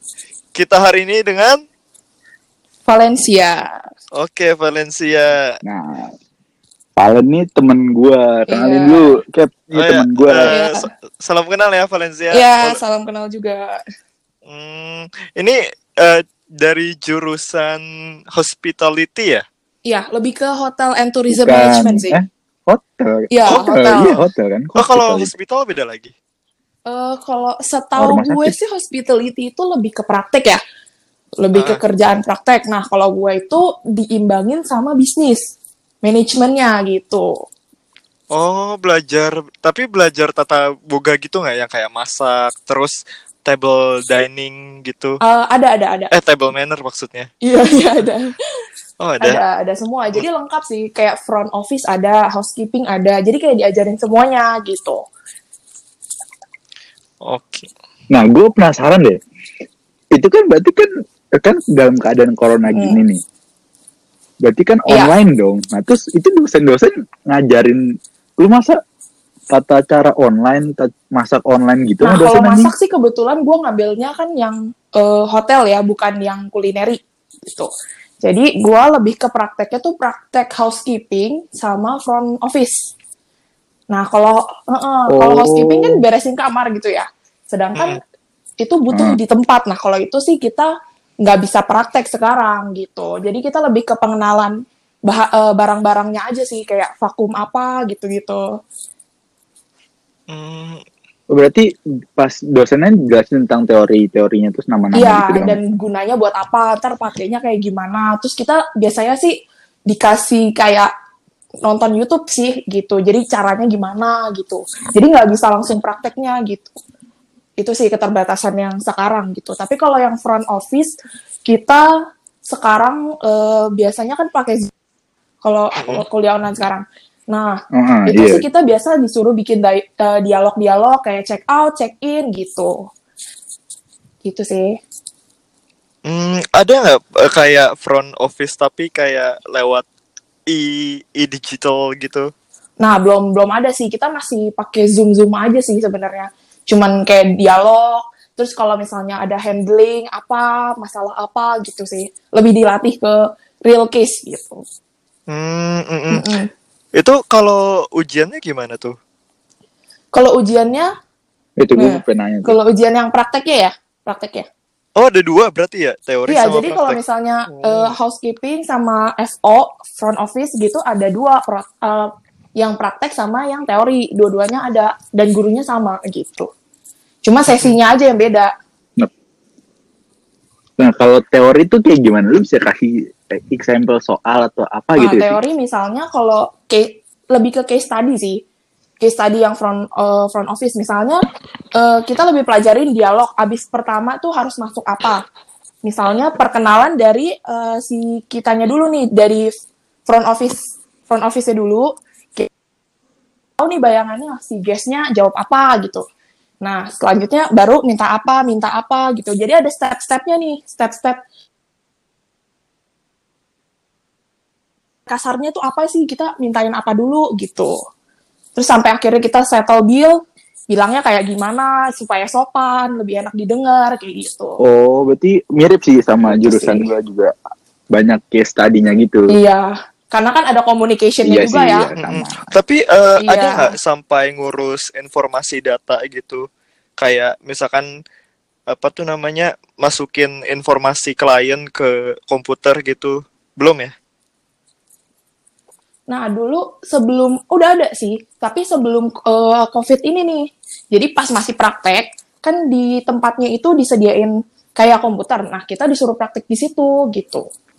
Kita hari ini dengan Valencia. Oke Valencia. Nah, Palen nih temen gua. Kenalin Iya. dulu, Cap. Ini Oh, ya. temen gua. Iya. sa- salam kenal ya Valencia. Ya, Oh, salam kenal juga. hmm, ini eh, dari jurusan hospitality ya? Iya, lebih ke hotel and tourism Bukan. management sih. Eh, hotel. Iya, hotel. Iya, hotel kan. Oh kalau Hospitality. hospital beda lagi. Eh, kalau Oh, setahu gue sih hospitality itu lebih ke praktek ya. Lebih ke Ah. kerjaan praktek. Nah, kalau gue itu diimbangin sama bisnis. Manajemennya gitu. Oh belajar, tapi belajar tata boga gitu nggak yang kayak masak, terus table dining gitu. Eh, ada, ada, ada. Eh table manner maksudnya. Iya, iya ada. Oh ada. Ada, ada semua. Jadi lengkap sih. Kayak front office ada, housekeeping ada. Jadi kayak diajarin semuanya gitu. Oke. Nah, gue penasaran deh. Itu kan berarti kan kan dalam keadaan corona Hmm. gini nih. Berarti kan Iya. online dong. Nah, terus itu dosen-dosen ngajarin lu masa tata cara online, masak online gitu Nah, kalau masak sih kebetulan gue ngambilnya kan yang eh, hotel ya, bukan yang kulineri gitu. Jadi gue lebih ke prakteknya tuh praktek housekeeping sama front office. Nah, kalau eh, kalau Oh. housekeeping kan beresin kamar gitu ya. Sedangkan itu butuh Hmm. di tempat. Nah, kalau itu sih kita nggak bisa praktek sekarang gitu. Jadi kita lebih ke pengenalan bah- eh, barang-barangnya aja sih, kayak vakum apa gitu-gitu. Hmm, Berarti pas dosennya jelasin tentang teori-teorinya terus nama-nama Iya, gitu dong. dan gunanya buat apa, ntar pakainya kayak gimana. Terus kita biasanya sih dikasih kayak nonton YouTube sih gitu. Jadi caranya gimana gitu. Jadi nggak bisa langsung prakteknya gitu. Itu sih keterbatasan yang sekarang gitu. Tapi kalau yang front office kita sekarang eh, biasanya kan pakai kalau kalau kuliah online sekarang. Nah, Heeh, itu iya. sih kita biasa disuruh bikin eh, dialog-dialog kayak check out, check in gitu. Gitu sih. hmm, ada nggak eh, kayak front office tapi kayak lewat e e digital gitu? Nah, belum belum ada sih. Kita masih pakai Zoom Zoom aja sih sebenarnya. Cuman kayak dialog. Terus kalau misalnya ada handling apa, masalah apa gitu sih. Lebih dilatih ke real case gitu. Hmm, mm, mm. Mm-mm. Itu kalau ujiannya gimana tuh? Kalau ujiannya, Itu gue Nah, pengen nanya. kalau ujian yang prakteknya ya, prakteknya. Oh ada dua berarti ya teori Iya, sama jadi kalau misalnya Oh. eh, housekeeping sama FO, front office gitu ada dua pro- eh, yang praktek sama yang teori. Dua-duanya ada dan gurunya sama gitu. Cuma sesinya aja yang beda. Nah, kalau teori itu kayak gimana? Lu bisa kasih eh, example soal atau apa Nah, gitu sih? teori misalnya kalau lebih ke case study sih. Case study yang front eh, front office misalnya eh, kita lebih pelajarin dialog abis pertama tuh harus masuk apa. Misalnya perkenalan dari eh, si kitanya dulu nih dari front office front office-nya dulu. Tahu nih bayangannya si guestnya jawab apa gitu. Nah, selanjutnya baru minta apa, minta apa gitu. Jadi ada step-stepnya nih, step-step kasarnya tuh apa sih kita mintain apa dulu gitu terus sampai akhirnya kita settle bill bilangnya kayak gimana supaya sopan lebih enak didengar kayak gitu Oh, berarti mirip sih sama Gitu jurusan sih. gua juga. Banyak case study-nya gitu. iya karena kan ada communicationnya Iya juga sih, ya iya. Sama. Tapi eh, Iya. ada nggak sampai ngurus informasi data gitu? Kayak misalkan apa tuh namanya masukin informasi klien ke komputer gitu? Belum ya? Nah dulu sebelum udah ada sih tapi sebelum eh, covid ini nih. Jadi pas masih praktek kan di tempatnya itu disediain kayak komputer. Nah kita disuruh praktek di situ gitu.